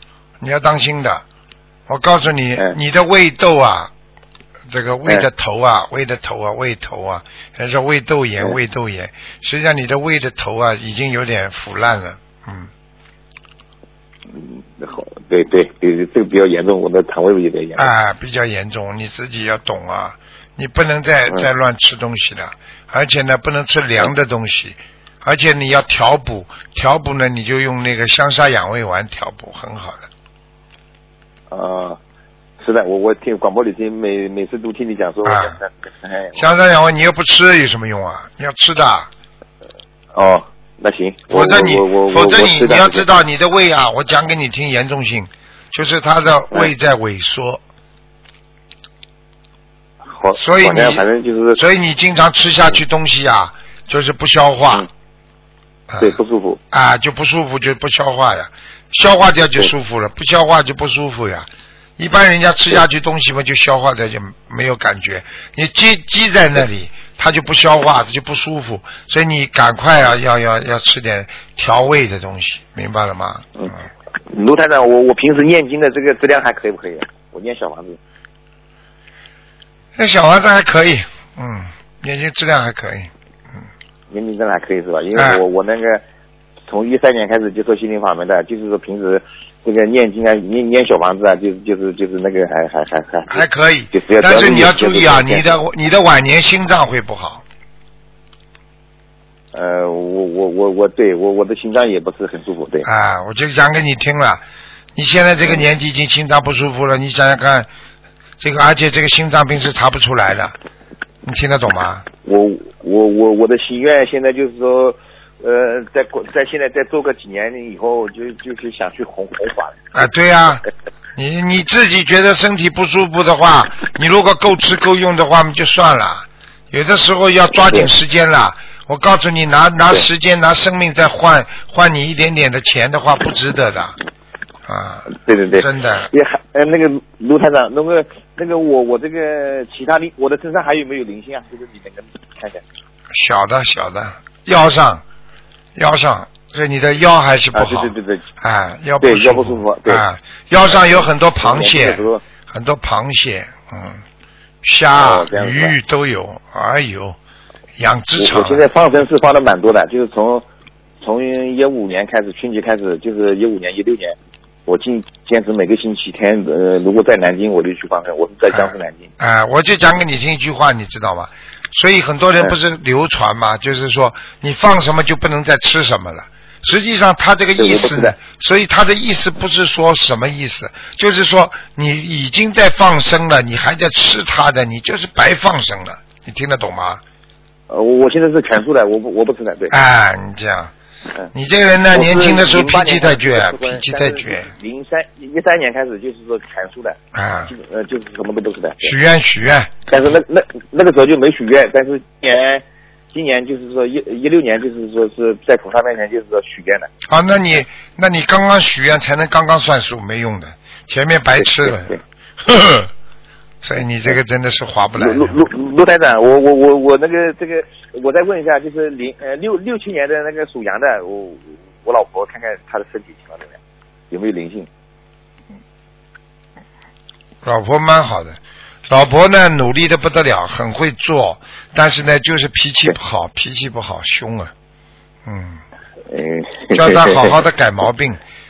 你要当心的。我告诉你，嗯你的胃窦啊，这个胃哎的头啊，胃的头啊，胃头啊，人说胃窦炎，嗯胃窦炎，实际上你的胃的头啊已经有点腐烂了，嗯，嗯，好，对对，比这个比较严重，我的肠胃有点严重。啊，比较严重，你自己要懂啊，你不能再嗯再乱吃东西了，而且呢，不能吃凉的东西，而且你要调补，调补呢，你就用那个香砂养胃丸调补，很好的。啊，是的，我我听广播里听，每每次都听你讲说，啊哎，香砂养胃你又不吃有什么用啊？你要吃的，哦，那行，我否则你我我我否则我你吃的你要这知个道你的胃啊，我讲给你听严重性，就是它的嗯胃在萎缩，好，所以反正你反正就是所以你经常吃下去东西啊，就是不消化嗯，啊对不舒服，啊，就不舒服就不消化呀，消化掉就舒服了，不消化就不舒服呀。一般人家吃下去东西嘛，就消化掉就没有感觉，你积积在那里，它就不消化，它就不舒服，所以你赶快啊，要要要吃点调味的东西，明白了吗？嗯卢台长，我我平时念经的这个质量还可以不可以？啊我念小房子，那小房子还可以，嗯，眼睛质量还可以，年龄真的还可以是吧？因为哎我、我那个从一三年开始接受心灵法门的，就是说平时这个念经啊、念念小房子啊，就是就是就是那个还还还还还可以就只要，但是你要只要注注意意啊，你健康的你的晚年心脏会不好。呃，我我我我对我我的心脏也不是很舒服，对，啊，我就讲给你听了。你现在这个年纪已经心脏不舒服了，你想想看，这个而且这个心脏病是查不出来的，你听得懂吗？我我我我的心愿现在就是说。呃，在过在现在再做个几年以后，就就是想去红红法了。啊，对呀、你你自己觉得身体不舒服的话，你如果够吃够用的话，就算了。有的时候要抓紧对时间了。我告诉你，拿拿对时间拿生命再换换你一点点的钱的话，不值得的。啊，对对对，真的也还呃那个卢台长，那个那个我我这个其他灵，我的身上还有没有灵性啊？就是你能跟看一下。小的小的，腰上腰上，这你的腰还是不啊，好。对对对对，啊，腰对舒腰不舒服对嗯啊，腰上有很多螃年轻的蟹时，候很多螃蟹，嗯，虾哦、这样子啊鱼都有，哎呦，养殖我场我现在放生是放的蛮多的，就是从从一五年开始，春节开始，就是一五年、一六年，我尽坚持每个星期天，呃，如果在南京我就去放生，我是在江苏南京。哎、我就讲给你听一句话，你知道吗？所以很多人嗯不是流传嘛，就是说你放什么就不能再吃什么了。实际上他这个意思呢对我不知道，所以他的意思不是说什么意思，就是说你已经在放生了，你还在吃它的，你就是白放生了。你听得懂吗？呃，我我现在是全素的，我不我不吃的，对。哎，你这样，嗯你这个人呢，我是哎年轻的时候脾08气年太开始倔，啊吃荤脾气但太是倔零三一三年开始就是说全素的，啊！基本呃，就是什么都不吃的。对许愿许愿，但是那那那个时候就没许愿，但是今年今年就是说一一六年就是说是在菩萨面前就是说许愿的。啊，那你那你刚刚许愿才能刚刚算数，没用的，前面白吃了对对，呵呵。 所以你这个真的是划不来的陆陆陆陆台长，我我我我那个这个，我再问一下，就是零呃六六七年的那个属羊的，我我老婆看看她的身体情况怎么样，有没有灵性？老婆蛮好的，老婆呢努力的不得了，很会做，但是呢就是脾气不好，脾气不好，凶啊，嗯，嗯，叫她好好的改毛病。